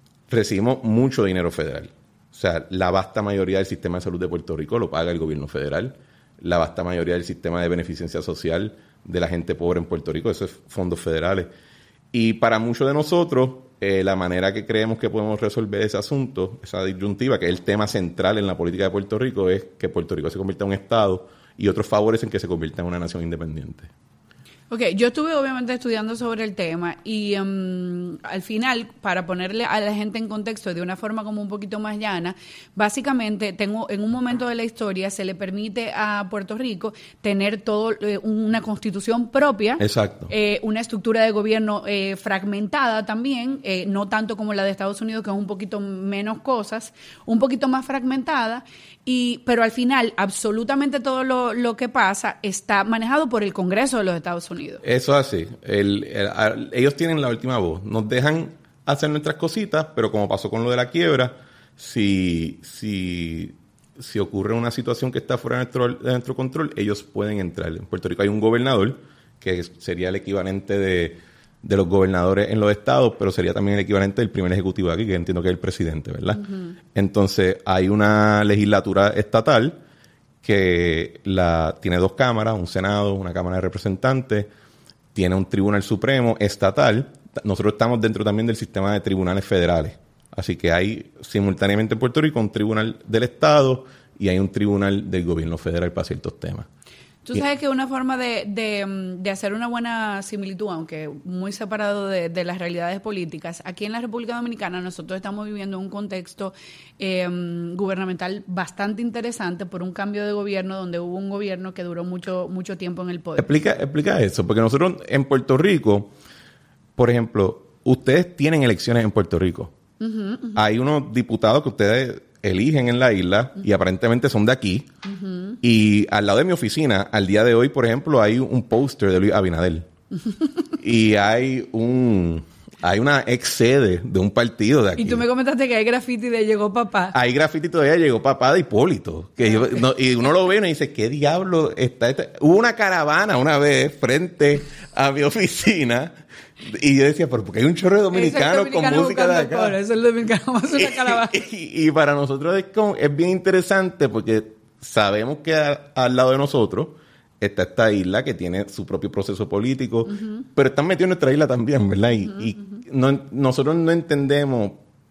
recibimos mucho dinero federal. O sea, la vasta mayoría del sistema de salud de Puerto Rico lo paga el gobierno federal. La vasta mayoría del sistema de beneficencia social de la gente pobre en Puerto Rico, eso es fondos federales. Y para muchos de nosotros, eh, la manera que creemos que podemos resolver ese asunto, esa disyuntiva, que es el tema central en la política de Puerto Rico, es que Puerto Rico se convierta en un Estado y otros favorecen que se convierta en una nación independiente. Ok, yo estuve obviamente estudiando sobre el tema y em, al final, para ponerle a la gente en contexto de una forma como un poquito más llana, básicamente tengo en un momento de la historia se le permite a Puerto Rico tener todo eh, una constitución propia, Exacto. Eh, una estructura de gobierno eh, fragmentada también, no tanto como la de Estados Unidos que es un poquito menos cosas, un poquito más fragmentada y pero al final absolutamente todo lo, lo que pasa está manejado por el Congreso de los Estados Unidos. Eso es así. ellos tienen la última voz. Nos dejan hacer nuestras cositas, pero como pasó con lo de la quiebra, si, si, si ocurre una situación que está fuera de nuestro, de nuestro control, ellos pueden entrar. En Puerto Rico hay un gobernador, que sería el equivalente de, de los gobernadores en los estados, pero sería también el equivalente del primer ejecutivo aquí, que entiendo que es el presidente, ¿verdad? Entonces, hay una legislatura estatal que la, tiene dos cámaras, un Senado, una Cámara de Representantes, tiene un Tribunal Supremo estatal. Nosotros estamos dentro también del sistema de tribunales federales. Así que hay simultáneamente en Puerto Rico un tribunal del Estado y hay un tribunal del gobierno federal para ciertos temas. Tú sabes que una forma de, de, hacer una buena similitud, aunque muy separado de, las realidades políticas, aquí en la República Dominicana nosotros estamos viviendo un contexto em, gubernamental bastante interesante por un cambio de gobierno donde hubo un gobierno que duró mucho, mucho tiempo en el poder. Explica, explica eso, porque nosotros en Puerto Rico, por ejemplo, ustedes tienen elecciones en Puerto Rico. Hay unos diputados que ustedes eligen en la isla y aparentemente son de aquí. Y al lado de mi oficina, al día de hoy, por ejemplo, hay un póster de Luis Abinadel. y hay un hay una ex sede de un partido de aquí. Y tú me comentaste que hay graffiti de Llegó Papá. Hay graffiti todavía Llegó Papá de Hipólito. Que y uno lo ve y dice, ¿qué diablo está esta? Hubo una caravana una vez frente a mi oficina y yo decía, pero porque hay un chorro de dominicanos con música de acá. eso es el dominicano más una caravana. Y, y, para nosotros es, como, es bien interesante porque sabemos que al lado de nosotros está esta isla que tiene su propio proceso político, pero están metidos en nuestra isla también, ¿verdad? Y, no, nosotros no entendemos,